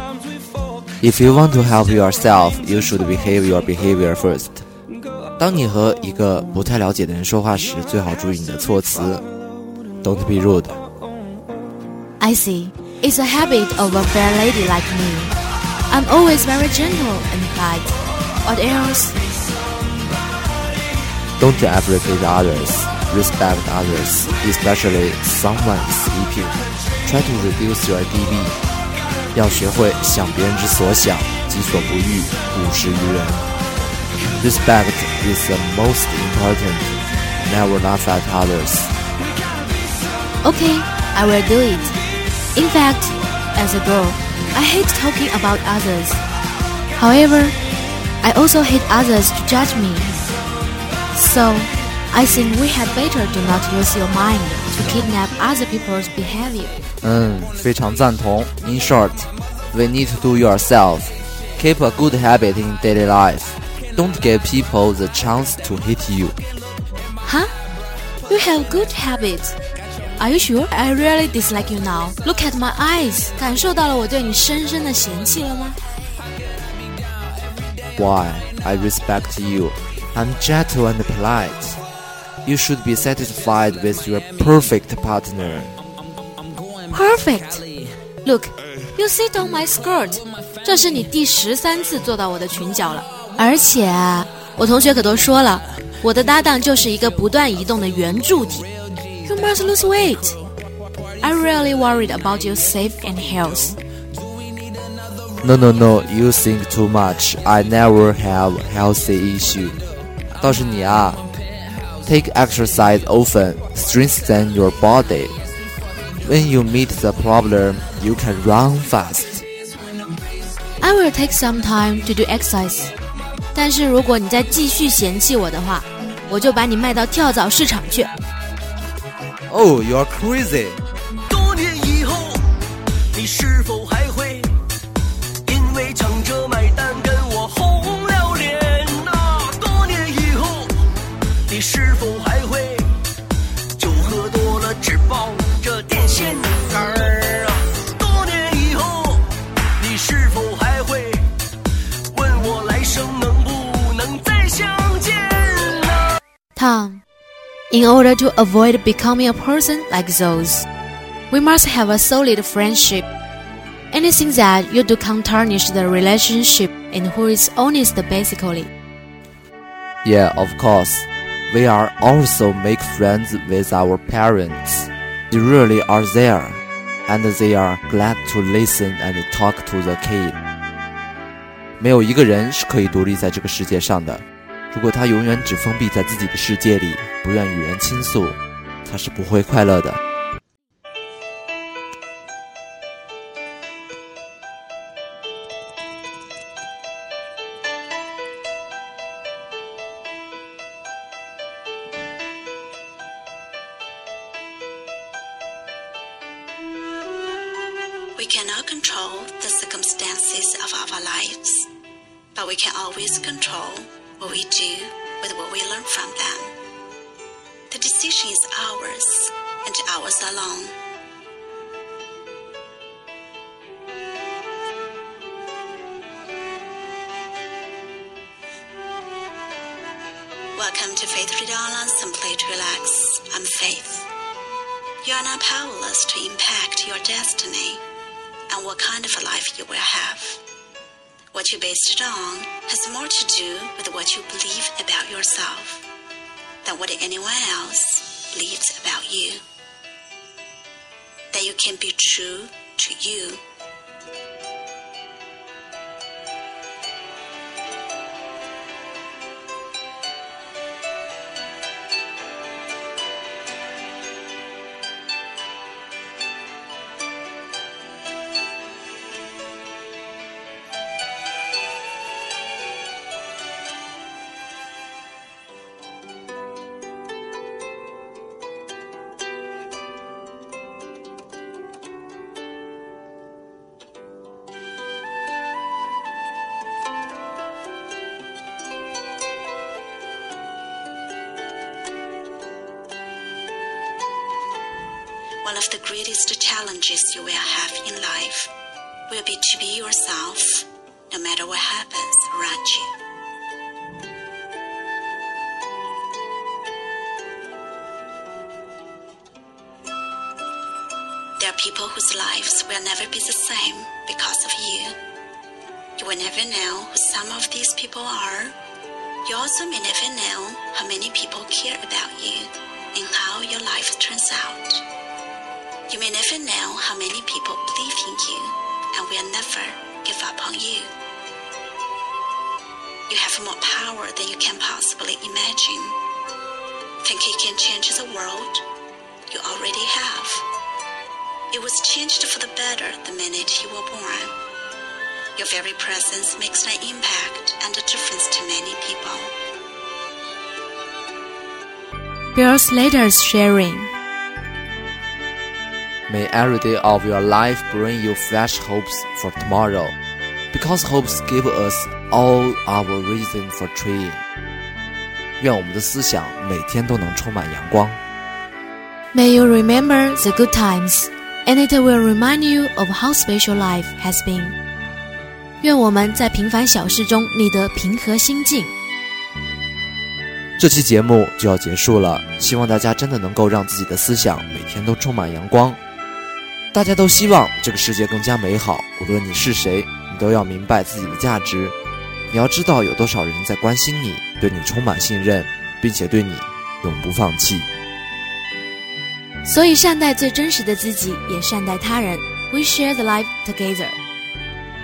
If you want to help yourself, you should behave your behavior first. 当你和一个不太了解的人说话时，最好注意你的措辞，Don't be rude. I see. It's a habit of a fair lady like me. I'm always very gentle and polite. What else? Don't aggravate others. Respect others, especially someone sleeping. Try to reduce your DB. 要学会想别人之所想，己所不欲，勿施于人。Respect is the most important. Never laugh at others. Okay, I will do it. In fact, as a girl, I hate talking about others. However, I also hate others to judge me. So, I think we had better do not use your mind to kidnap other people's behavior. 嗯，非常赞同。In short, we need to do yourself. Keep a good habit in daily life. Don't give people the chance to hit you. Huh? You have good habits. Are you sure? I really dislike you now. Look at my eyes. 感受到了我对你深深的嫌弃了吗？Why? I respect you. I'm gentle and polite. You should be satisfied with your perfect partner. Perfect. Look, you sit on my skirt. 这是你第十三次坐到我的裙角了。而且啊，我同学可都说了，我的搭档就是一个不断移动的圆柱体。You must lose weight. I really worried about your safe and health. No, no, no. You think too much. I never have healthy issue. 倒是你啊，take exercise often, strengthen your body. When you meet the problem, you can run fast. I will take some time to do exercise. 但是如果你再继续嫌弃我的话，我我就把你卖到跳蚤市场去。Oh, you're crazy. 多年以后，你是否 In order to avoid becoming a person like those, we must have a solid friendship. Anything that you do can tarnish the relationship and who is honest basically. Yeah, of course. We are also make friends with our parents. They really are there, and they are glad to listen and talk to the kid. 没有一个人是可以独立在这个世界上的。如果他永远只封闭在自己的世界里，不愿与人倾诉，他是不会快乐的。We cannot control the circumstances of our lives, but we can always control what we do with what we learn from them. The decision is ours and ours alone. Welcome to Faith Read Online Simply to Relax. I'm Faith. You are not powerless to impact your destiny and what kind of a life you will have. What you base it on has more to do with what you believe about yourself than what anyone else believes about you. That you can be true to you. One of the greatest challenges you will have in life will be to be yourself no matter what happens around you. There are people whose lives will never be the same because of you. You will never know who some of these people are. You also may never know how many people care about you and how your life turns out. You may never know how many people believe in you and will never give up on you. You have more power than you can possibly imagine. Think you can change the world? You already have. It was changed for the better the minute you were born. Your very presence makes an impact and a difference to many people. Girls Letters Sharing. May every day of your life bring you fresh hopes for tomorrow, because hopes give us all our reason for trying. 愿我们的思想每天都能充满阳光。May you remember the good times, and it will remind you of how special life has been. 愿我们在平凡小事中觅得平和心境。这期节目就要结束了，希望大家真的能够让自己的思想每天都充满阳光。大家都希望这个世界更加美好，无论你是谁，你都要明白自己的价值。你要知道有多少人在关心你，对你充满信任，并且对你永不放弃。所以，善待最真实的自己，也善待他人。We share the life together。